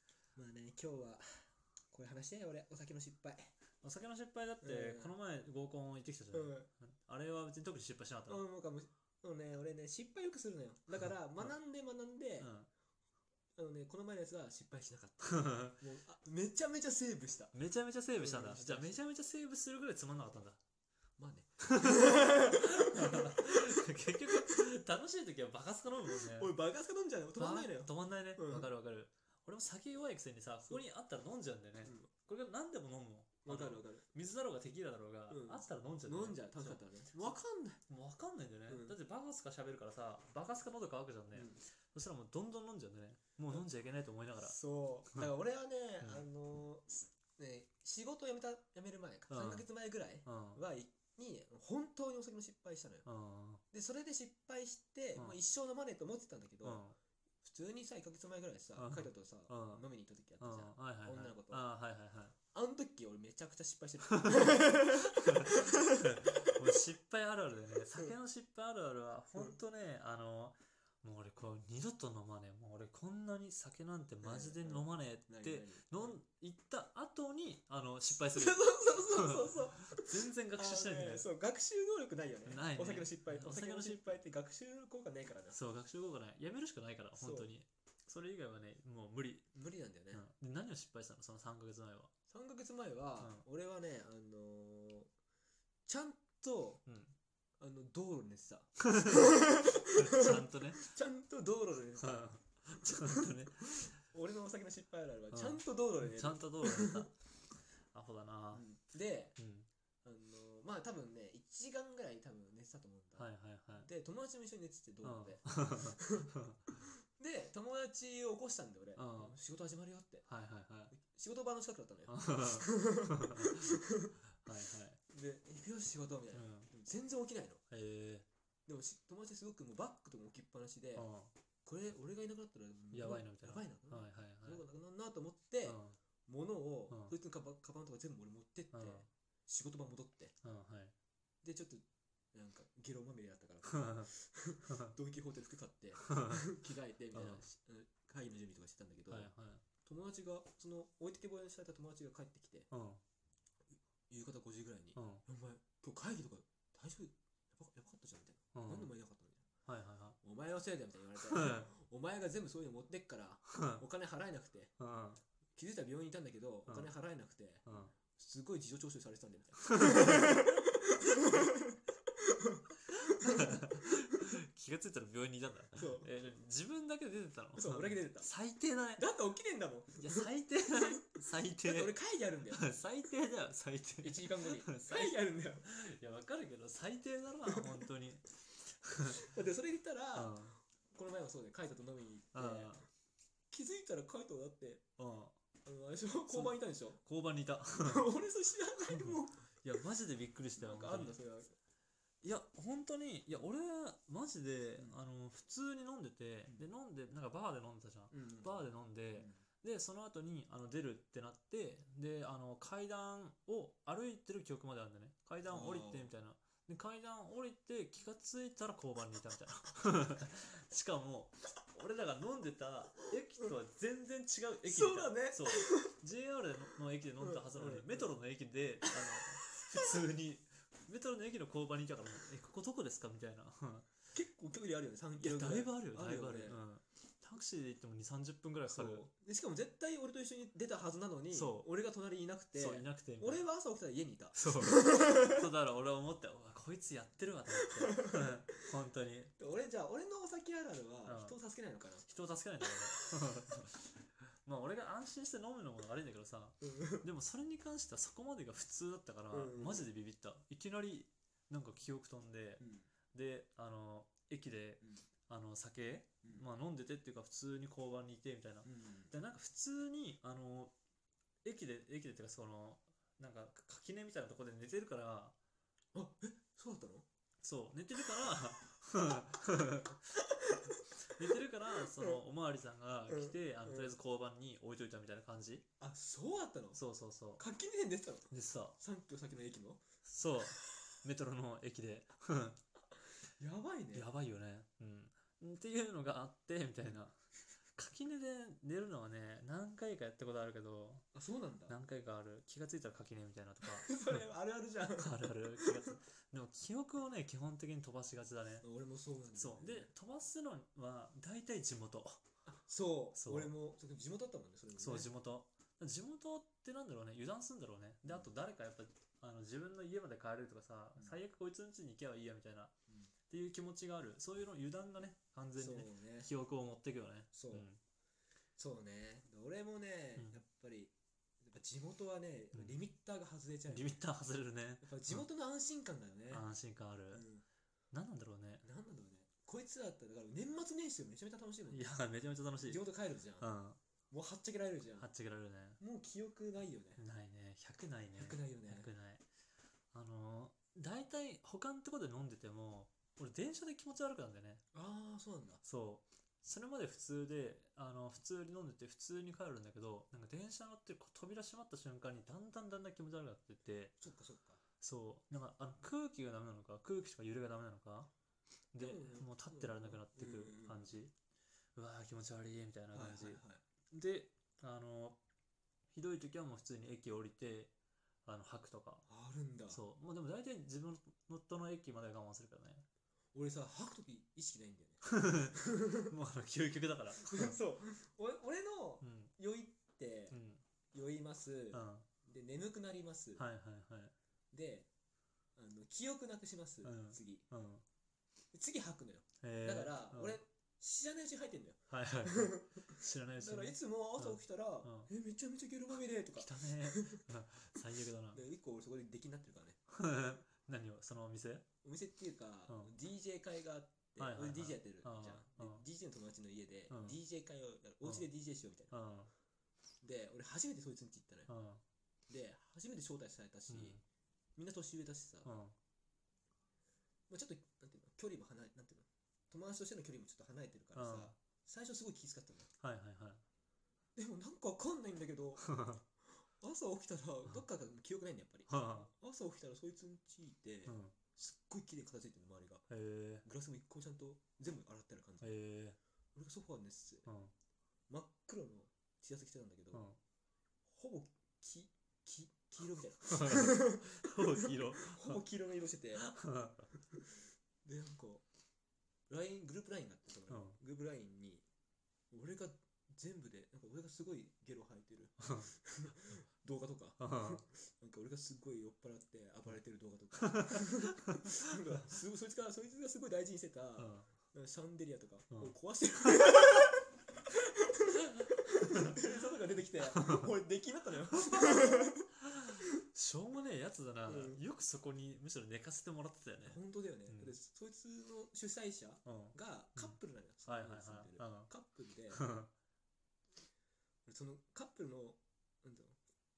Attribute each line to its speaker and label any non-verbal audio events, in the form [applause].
Speaker 1: まあね今日はこういう話ね俺お酒の失敗
Speaker 2: お酒の失敗だって
Speaker 1: う、ん
Speaker 2: この前合コン行ってきたじゃ
Speaker 1: うん
Speaker 2: ん。あれは別に特に失敗しなかったの。う
Speaker 1: うんもうかも
Speaker 2: ん。
Speaker 1: しもうね俺ね失敗よくするのよだから学んで学んで、あのねこの前のやつは失敗しなかったもうあめちゃめちゃセーブした
Speaker 2: めちゃめちゃセーブしたん
Speaker 1: う
Speaker 2: [laughs]
Speaker 1: ん
Speaker 2: だ。じゃあめちゃめちゃセーブするぐらいつまんなかったん
Speaker 1: [laughs]
Speaker 2: だ。
Speaker 1: まあね
Speaker 2: 結局、楽しい時はバカスカ飲むもんね。
Speaker 1: 俺バカスカ飲んじゃうの止まんないのよ
Speaker 2: あ止まんないね。
Speaker 1: うん
Speaker 2: わかるわかる。俺も酒弱いくせにさ、ここにあったら飲んじゃうんだよね。これが何でも飲むもん。
Speaker 1: わかる
Speaker 2: あの
Speaker 1: わかる
Speaker 2: 水だろうがテキーラだろうが、
Speaker 1: うん
Speaker 2: あったら飲んじゃうんだよね
Speaker 1: 飲んじゃう楽しかったらねわかんない
Speaker 2: もう分かんないんだよね、
Speaker 1: うん
Speaker 2: だってバカスカ喋るからさバカスカ喉乾くじゃんね、
Speaker 1: うん
Speaker 2: そしたらもうどんどん飲んじゃうんだよねもう飲んじゃいけないと思いながら、
Speaker 1: そうだから俺はね、
Speaker 2: うん
Speaker 1: あのすね仕事を辞めた辞める前か
Speaker 2: うん
Speaker 1: 3ヶ月前ぐらい
Speaker 2: うん
Speaker 1: は、いに本当にお酒の失敗したのよ
Speaker 2: うん
Speaker 1: でそれで失敗して、
Speaker 2: うん
Speaker 1: もう一生飲まねえと思ってたんだけど、
Speaker 2: うん
Speaker 1: 普通にさ1ヶ月前ぐらいさ、
Speaker 2: うん
Speaker 1: 海人とさ、
Speaker 2: うん
Speaker 1: 飲みに行った時あっ
Speaker 2: う
Speaker 1: た
Speaker 2: ん
Speaker 1: じゃん、
Speaker 2: はいはいはい
Speaker 1: 女の子と
Speaker 2: あーはいはいはい
Speaker 1: あの時俺めちゃくちゃ失敗
Speaker 2: [laughs]
Speaker 1: してる
Speaker 2: もう失敗あるあるだよね酒の失敗あるあるはほんとね、あのもう俺こう二度と飲まねえもう俺こんなに酒なんてマジで飲まねえって、飲ん行った後にあの失敗す
Speaker 1: そう
Speaker 2: る
Speaker 1: そうそうそうそう
Speaker 2: 全然 [laughs] 学習しないん
Speaker 1: あの
Speaker 2: だよ
Speaker 1: ね
Speaker 2: ね
Speaker 1: そう学習能力ないよね
Speaker 2: ないね
Speaker 1: お酒の失敗
Speaker 2: うん
Speaker 1: お酒の失敗って学習効果ないからな
Speaker 2: そう学習効果ないやめるしかないから
Speaker 1: そう
Speaker 2: 本当にそれ以外はねもう無理、
Speaker 1: 無理なんだよね、
Speaker 2: うんで何を失敗したのその3ヶ月前は
Speaker 1: 3ヶ月前は、俺はねあのーちゃんと
Speaker 2: うん
Speaker 1: あの道路で寝てた [laughs]
Speaker 2: ちゃんとね
Speaker 1: ちゃんと道路で寝て
Speaker 2: うん
Speaker 1: た
Speaker 2: ちゃんとね
Speaker 1: 俺のお酒の失敗あるあるは
Speaker 2: うん
Speaker 1: ちゃんと道路で寝て
Speaker 2: ちゃ
Speaker 1: た
Speaker 2: んとどうだったアホだな
Speaker 1: うんで
Speaker 2: うん
Speaker 1: あのまあ多分ね1時間ぐらい多分寝てたと思うんだ、
Speaker 2: はいはいはい
Speaker 1: で友達も一緒に寝てて
Speaker 2: う
Speaker 1: 道
Speaker 2: ん
Speaker 1: 路で、で友達を起こしたんで俺、
Speaker 2: うん
Speaker 1: 仕事始まるよって
Speaker 2: はいはいはい
Speaker 1: 仕事場の近くだったのよ、
Speaker 2: はいはい
Speaker 1: で行くよ仕事みたいうな、
Speaker 2: ん
Speaker 1: でも全然起きないの
Speaker 2: え
Speaker 1: でもし友達すごくもうバックとかも置きっぱなしで、
Speaker 2: ーうん
Speaker 1: これ俺がいなくなったらもう
Speaker 2: やばいなみたいな
Speaker 1: やばいな、
Speaker 2: は
Speaker 1: その
Speaker 2: いはいは
Speaker 1: 子なくなるなと思って、
Speaker 2: い
Speaker 1: 物を、
Speaker 2: うん
Speaker 1: こいつのカバカバンとか全部俺持ってって、
Speaker 2: うん
Speaker 1: 仕事場戻って
Speaker 2: うんうんはい
Speaker 1: でちょっとなんかゲロまみれだったから
Speaker 2: は
Speaker 1: ドン・キホーテの服買って着替えてみたいな、
Speaker 2: うん
Speaker 1: しうん会議の準備とかしてたんだけ
Speaker 2: い
Speaker 1: ど、
Speaker 2: はい
Speaker 1: 友達がその置いてけぼりにされた友達が帰ってきて
Speaker 2: うん
Speaker 1: 夕方5時ぐらいに「
Speaker 2: うん
Speaker 1: お前今日会議とか大丈夫やばやばかったじゃん」みたい
Speaker 2: う
Speaker 1: な「なん
Speaker 2: ん
Speaker 1: でお前いなかったの?」みたいな「お前の
Speaker 2: はいはいは
Speaker 1: せいだよ」みたいな言われて
Speaker 2: い
Speaker 1: 「お前が全部そういうの持ってっから
Speaker 2: うん
Speaker 1: お金払えなくて
Speaker 2: うん
Speaker 1: 気づいたら病院にいたんだけどお
Speaker 2: うん
Speaker 1: 金払えなくて
Speaker 2: うん
Speaker 1: すごい事情聴取されてたんだよ」みたいな
Speaker 2: 気がついたら病院にいたんだ。
Speaker 1: そう
Speaker 2: えー自分だけで出てたの
Speaker 1: そう俺だけ出てた
Speaker 2: 最低だね。
Speaker 1: だって起きねえんだもんだ
Speaker 2: いや、最低だね。最低。
Speaker 1: って俺会議あるんだよ
Speaker 2: 最低だよ、最低。
Speaker 1: 1時間後に
Speaker 2: 最
Speaker 1: 会議あるんだよ
Speaker 2: いや、わかるけど、最低だ [laughs] な、本当に。
Speaker 1: だってそれで言った
Speaker 2: うん。
Speaker 1: らこの前もそうで海人と飲みに
Speaker 2: う
Speaker 1: 行って
Speaker 2: ん
Speaker 1: 気づいたら海人だって
Speaker 2: うん。
Speaker 1: あのあれでしょ交番いたんでしょ
Speaker 2: 交番にいた。
Speaker 1: 俺それ知らないでもう
Speaker 2: いや、マジでびっくりしたよ。
Speaker 1: なんかあん
Speaker 2: 本
Speaker 1: だそ
Speaker 2: 当に
Speaker 1: れはい
Speaker 2: や、本当に、いや、俺、マジで、
Speaker 1: うん
Speaker 2: あの、普通に飲んでて、で、飲んで、なんかバーで飲んでたじゃん。
Speaker 1: うん
Speaker 2: バーで飲んで、でその後にあの出るってなってであの階段を歩いてる記憶まであるんだよね階段降りてみたいなで階段降りて気がついたら交番にいたみたい [laughs] なしかも俺らが飲んでた駅とは全然違う駅
Speaker 1: そうだね
Speaker 2: そう JR の駅で飲んでたはずなのに
Speaker 1: うん
Speaker 2: メトロの駅であの普通にメトロの駅の交番にいたからえここどこですかみたいな
Speaker 1: 結構距離あるよね3
Speaker 2: い
Speaker 1: キ
Speaker 2: や
Speaker 1: ロぐ
Speaker 2: だ
Speaker 1: らい
Speaker 2: いぶあるよだいぶあ
Speaker 1: ある
Speaker 2: る
Speaker 1: よね
Speaker 2: うん、タクシーで行っても2 3 0分ぐらいかか
Speaker 1: そ
Speaker 2: る
Speaker 1: うでしかも絶対俺と一緒に出たはずなのに
Speaker 2: そう
Speaker 1: 俺が隣にいなくて
Speaker 2: そういなくてみたいな
Speaker 1: 俺は朝起きたら家にいた
Speaker 2: そ
Speaker 1: [laughs]
Speaker 2: う。そうだから俺は思ったよ。うわこいつやってるわと思って。うん本当に。
Speaker 1: で俺じゃあ俺のお酒あるあるは
Speaker 2: うん
Speaker 1: 人を助けないのかな
Speaker 2: 人を助けないんだからね。まあ俺が安心して飲むのも悪いんだけどさ。でもそれに関してはそこまでが普通だったから、
Speaker 1: うん
Speaker 2: マジでビビった。いきなりなんか記憶飛んで、で、あの、駅で、
Speaker 1: うん
Speaker 2: あの、酒、まあ飲んでてっていうか普通に交番にいてみたいな。
Speaker 1: うん
Speaker 2: で、なんか普通に、あの、駅で、駅でっていうかその、なんか垣根みたいなところで寝てるから、
Speaker 1: あえそうだったの
Speaker 2: そう寝てるから
Speaker 1: [laughs]
Speaker 2: 寝てるからそのおまわりさんが来て、あの
Speaker 1: うん
Speaker 2: とりあえず交番に置いといたみたいな感じ、
Speaker 1: あそうだったの
Speaker 2: そうそうそ
Speaker 1: 垣根に出てたの
Speaker 2: うでさ
Speaker 1: 3キロ先の駅の [laughs]
Speaker 2: そうメトロの駅で
Speaker 1: やばいね [laughs]
Speaker 2: やばいよねうんっていうのがあってみたいな垣垣根で寝るのはね何回かやったことあるけど
Speaker 1: あそうなんだ
Speaker 2: 何回かある気がついたら垣根みたいなとか
Speaker 1: [laughs] それあるあるじゃん
Speaker 2: あるある気がつでも記憶をね基本的に飛ばしがちだね
Speaker 1: [laughs] 俺もそうなんだよね、
Speaker 2: そうで飛ばすのは大体地元
Speaker 1: そう
Speaker 2: そう
Speaker 1: 俺もそう地元だったもんねそれもね
Speaker 2: そう地元地元ってなんだろうね油断すんだろうねであと誰かやっぱあの自分の家まで帰れるとかさ、
Speaker 1: うん
Speaker 2: 最悪こいつん家に行けばいいやみたいなっ
Speaker 1: うん
Speaker 2: ていう気持ちがあるそういうの油断がね完全
Speaker 1: そう
Speaker 2: にね
Speaker 1: ね
Speaker 2: 記憶を持っていくよね
Speaker 1: そう
Speaker 2: うん
Speaker 1: そうね俺もね、
Speaker 2: うん
Speaker 1: やっぱりやっぱ地元はね
Speaker 2: うん
Speaker 1: リミッターが外れちゃう、
Speaker 2: リミッター外れるね
Speaker 1: やっぱ地元の安心感だよね、
Speaker 2: 安心感ある、
Speaker 1: うん
Speaker 2: 何なんだろうね
Speaker 1: なんだろうねこいつらだったらだから年末年始めちゃめちゃ楽しいもん
Speaker 2: い
Speaker 1: ね
Speaker 2: やめちゃめちゃ楽しい
Speaker 1: 地元帰るじゃん
Speaker 2: うんは
Speaker 1: もうはっちゃけられるじゃん
Speaker 2: っちゃけられるね
Speaker 1: もう記憶ないよね
Speaker 2: ないね100ないね
Speaker 1: 100ないよね
Speaker 2: 100ないあのー大体他のとこで飲んでても俺電車で気持ち悪くなるんだよね
Speaker 1: ああそうなんだ
Speaker 2: そうそれまで普通であの普通に飲んでて普通に帰るんだけどなんか電車乗ってこう扉閉まった瞬間にだんだんだんだん気持ち悪くなってって
Speaker 1: そっかそっか
Speaker 2: そうなんかあの空気がダメなのか空気しか揺れがダメなのかで、
Speaker 1: うん
Speaker 2: もう立ってられなくなってく
Speaker 1: うん
Speaker 2: 感じ、うわー気持ち悪いみたいな感じ、
Speaker 1: はいはいはい
Speaker 2: であのひどい時はもう普通に駅降りてあの吐くとか
Speaker 1: あるんだ
Speaker 2: そうまあでも大体自分のとの駅までは我慢するけどね [laughs]
Speaker 1: 俺さ吐く時意識ないんだよ
Speaker 2: もうあの究極だから
Speaker 1: [laughs] ね
Speaker 2: [laughs]
Speaker 1: そう俺俺の
Speaker 2: うん
Speaker 1: 酔いって
Speaker 2: うん
Speaker 1: 酔います、
Speaker 2: うんは
Speaker 1: で眠くなります、
Speaker 2: いはいはい
Speaker 1: であの記憶なくします、
Speaker 2: うん
Speaker 1: 次
Speaker 2: うん
Speaker 1: で次吐くのよ
Speaker 2: え
Speaker 1: だか
Speaker 2: ー
Speaker 1: ら
Speaker 2: うん
Speaker 1: 俺、知らないうちに吐いてんだよ
Speaker 2: はいはいはい知らないうち
Speaker 1: [laughs] だから
Speaker 2: に
Speaker 1: いつも朝起きたら、
Speaker 2: う
Speaker 1: えめちゃめちゃゲロまみれとか
Speaker 2: 来たねうん [laughs] 最悪だ
Speaker 1: で一個俺そこで出来になってるからね
Speaker 2: な [laughs] 何をそのお店は
Speaker 1: お店っていうか、
Speaker 2: うん
Speaker 1: DJ 会があって、
Speaker 2: はいはいはい
Speaker 1: 俺 DJ やってるじゃん、
Speaker 2: うんうん
Speaker 1: で DJ の友達の家で、
Speaker 2: うん
Speaker 1: DJ 会をやるお家で DJ しようみたいな、
Speaker 2: うん
Speaker 1: で俺初めてそいつんち行ったのよ、
Speaker 2: うん
Speaker 1: で初めて招待されたし、
Speaker 2: う
Speaker 1: みんな年上だしさ、
Speaker 2: ん
Speaker 1: まあ、ちょっとなんていうの距離も離れなんていうの友達としての距離もちょっと離れてるからさ、
Speaker 2: うん
Speaker 1: 最初すごい気遣ったのよ
Speaker 2: はいはいはい
Speaker 1: でもなんかわかんないんだけど朝起きたらどっかが記憶ないんだやっぱり
Speaker 2: う
Speaker 1: 朝起きたらそいつんちいて、
Speaker 2: うん
Speaker 1: すっごい綺麗に片付いてるの周りが
Speaker 2: へえ
Speaker 1: グラスも一個もちゃんと全部洗ってある感じ、
Speaker 2: へえ
Speaker 1: 俺がソファーに寝てて
Speaker 2: うん
Speaker 1: 真っ黒の T シャツ着てたんだけど、
Speaker 2: うん
Speaker 1: ほぼきき黄色みたいな
Speaker 2: ほう黄色
Speaker 1: [laughs] ほぼ黄色の色しててでなんかライングループ LINE があってその、
Speaker 2: う
Speaker 1: グ
Speaker 2: ん
Speaker 1: ループ LINE に俺が全部でなんか俺がすごいゲロ吐いて
Speaker 2: [laughs]
Speaker 1: る動画とかなんか俺がすごい酔っ払って暴れてる動画と
Speaker 2: [laughs]
Speaker 1: かなんかすごいそいつがそいつがすごい大事にしてた、なんかシャンデリアとか、
Speaker 2: うん
Speaker 1: 俺壊
Speaker 2: [laughs]
Speaker 1: してるそのが出てきて俺出来になったの
Speaker 2: [laughs]
Speaker 1: よ
Speaker 2: しょうもねえやつだな、
Speaker 1: うん
Speaker 2: よくそこにむしろ寝かせてもらってたよね
Speaker 1: 本当だよね、
Speaker 2: うん
Speaker 1: でそいつの主催者
Speaker 2: うん
Speaker 1: がカップルなのよ、そ
Speaker 2: はい
Speaker 1: の
Speaker 2: はいはい
Speaker 1: 家に住んでる
Speaker 2: うん
Speaker 1: カップルで
Speaker 2: は
Speaker 1: そのカップルのなんだろ